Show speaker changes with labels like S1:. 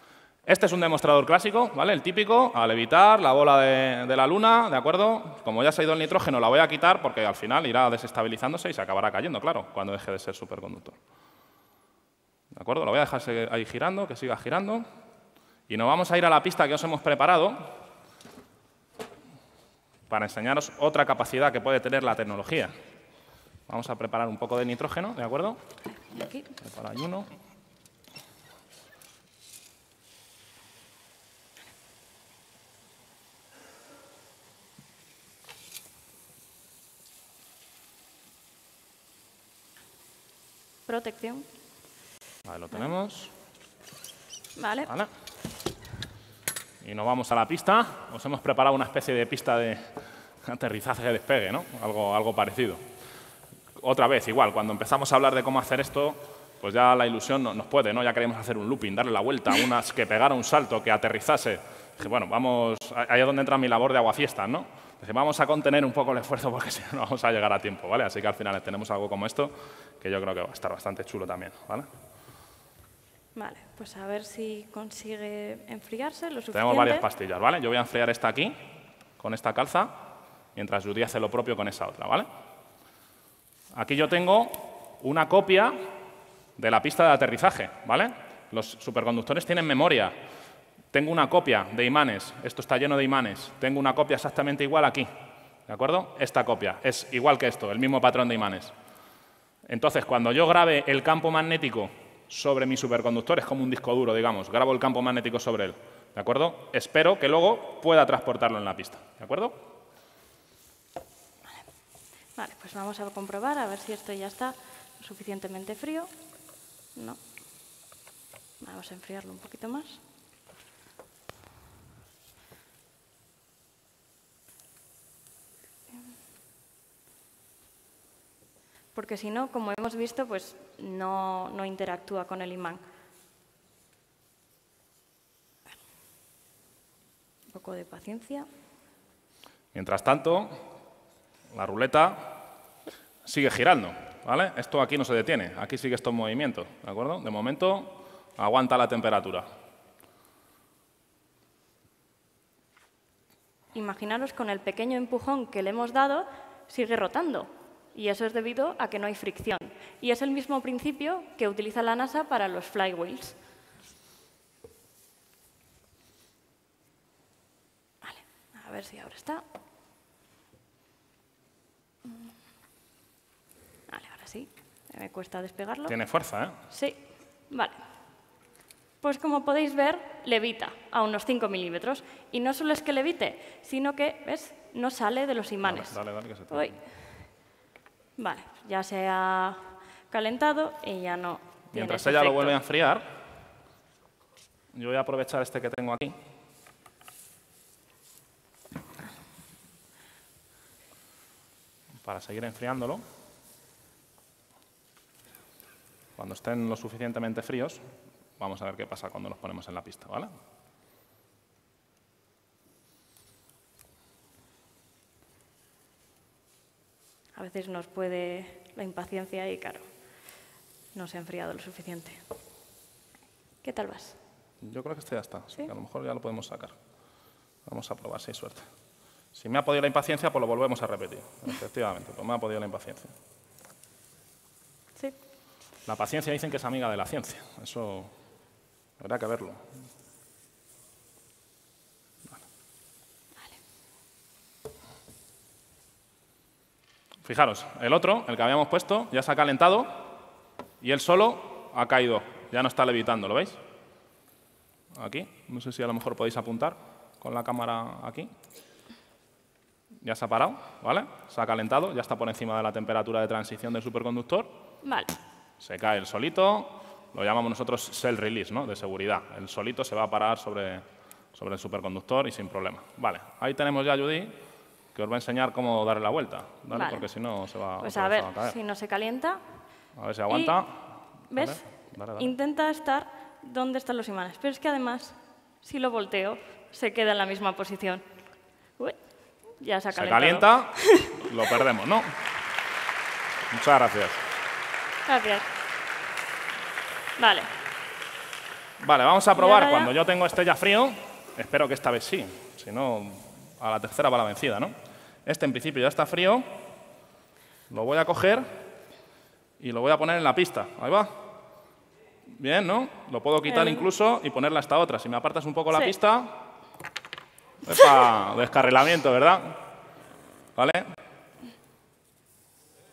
S1: Este es un demostrador clásico, ¿vale? El típico, al evitar la bola de, la luna, ¿de acuerdo? Como ya se ha ido el nitrógeno, la voy a quitar porque al final irá desestabilizándose y se acabará cayendo, claro, cuando deje de ser superconductor. ¿De acuerdo? Lo voy a dejar ahí girando, que siga girando. Y nos vamos a ir a la pista que os hemos preparado para enseñaros otra capacidad que puede tener la tecnología. Vamos a preparar un poco de nitrógeno, ¿de acuerdo? Aquí. Prepara uno.
S2: Protección.
S1: Ahí lo tenemos.
S2: Vale. vale.
S1: Y nos vamos a la pista. Os hemos preparado una especie de pista de aterrizaje de despegue, ¿no? Algo, algo parecido. Otra vez, igual, cuando empezamos a hablar de cómo hacer esto, pues ya la ilusión nos puede, ¿no? Ya queríamos hacer un looping, darle la vuelta, unas que pegara un salto, que aterrizase. Dije, bueno, vamos, ahí es donde entra mi labor de aguafiestas, ¿no? Dije, vamos a contener un poco el esfuerzo porque si no, no vamos a llegar a tiempo, ¿vale? Así que al final tenemos algo como esto que yo creo que va a estar bastante chulo también, ¿vale?
S2: Vale, pues a ver si consigue enfriarse lo suficiente.
S1: Tenemos varias pastillas, ¿vale? Yo voy a enfriar esta aquí, con esta calza, mientras Judy hace lo propio con esa otra, ¿vale? Aquí yo tengo una copia de la pista de aterrizaje, ¿vale? Los superconductores tienen memoria. Tengo una copia de imanes, esto está lleno de imanes. Tengo una copia exactamente igual aquí, ¿de acuerdo? Esta copia es igual que esto, el mismo patrón de imanes. Entonces, cuando yo grabe el campo magnético sobre mi superconductor, es como un disco duro, digamos, grabo el campo magnético sobre él, ¿de acuerdo? Espero que luego pueda transportarlo en la pista, ¿de acuerdo?
S2: Vale. pues vamos a comprobar a ver si esto ya está suficientemente frío. No. Vamos a enfriarlo un poquito más. Porque si no, como hemos visto, pues no, no interactúa con el imán. Un poco de paciencia.
S1: Mientras tanto, la ruleta sigue girando, ¿vale? Esto aquí no se detiene, aquí sigue esto en movimiento, ¿de acuerdo? De momento, aguanta la temperatura.
S2: Imaginaros con el pequeño empujón que le hemos dado, sigue rotando. Y eso es debido a que no hay fricción. Y es el mismo principio que utiliza la NASA para los flywheels. Vale, a ver si ahora está. Vale, ahora sí. Me cuesta despegarlo.
S1: Tiene fuerza, ¿eh?
S2: Sí, vale. Pues como podéis ver, levita a unos 5 milímetros. Y no solo es que levite, sino que, ¿ves? No sale de los imanes.
S1: Dale, dale, que se
S2: Vale, ya se ha calentado y ya no.
S1: Mientras ella lo vuelve a enfriar, yo voy a aprovechar este que tengo aquí. Para seguir enfriándolo. Cuando estén lo suficientemente fríos, vamos a ver qué pasa cuando los ponemos en la pista, ¿vale?
S2: A veces nos puede la impaciencia y, claro, no se ha enfriado lo suficiente. ¿Qué tal vas?
S1: Yo creo que este ya está, ¿Sí? a lo mejor ya lo podemos sacar. Vamos a probar si hay suerte. Si me ha podido la impaciencia, pues lo volvemos a repetir. Efectivamente, pues me ha podido la impaciencia.
S2: Sí.
S1: La paciencia dicen que es amiga de la ciencia. Eso habrá que verlo. Fijaros, el otro, el que habíamos puesto, ya se ha calentado y él solo ha caído, ya no está levitando, ¿lo veis? Aquí, no sé si a lo mejor podéis apuntar con la cámara aquí. Ya se ha parado, ¿vale? Se ha calentado, ya está por encima de la temperatura de transición del superconductor.
S2: Vale.
S1: Se cae el solito, lo llamamos nosotros cell release, ¿no? De seguridad. El solito se va a parar sobre, sobre el superconductor y sin problema. Vale, ahí tenemos ya Judy, que os va a enseñar cómo darle la vuelta, ¿vale?
S2: Vale.
S1: Porque si no se va,
S2: Pues a ver
S1: va a caer.
S2: si no se calienta.
S1: A ver si aguanta.
S2: ¿Ves?
S1: Dale, dale, dale.
S2: Intenta estar donde están los imanes. Pero es que además, si lo volteo, se queda en la misma posición. Uy, ya se ha
S1: Se calienta, lo perdemos, ¿no? Muchas gracias.
S2: Gracias. Vale.
S1: Vale, vamos a probar
S2: ya-
S1: cuando yo tengo este ya frío. Espero que esta vez sí. Si no, a la tercera va la vencida, ¿no? Este en principio ya está frío. Lo voy a coger y lo voy a poner en la pista. Ahí va. Bien, ¿no? Lo puedo quitar
S2: El-
S1: incluso y ponerla esta otra. Si me apartas un poco la pista. Epa, descarrilamiento, ¿verdad? ¿Vale?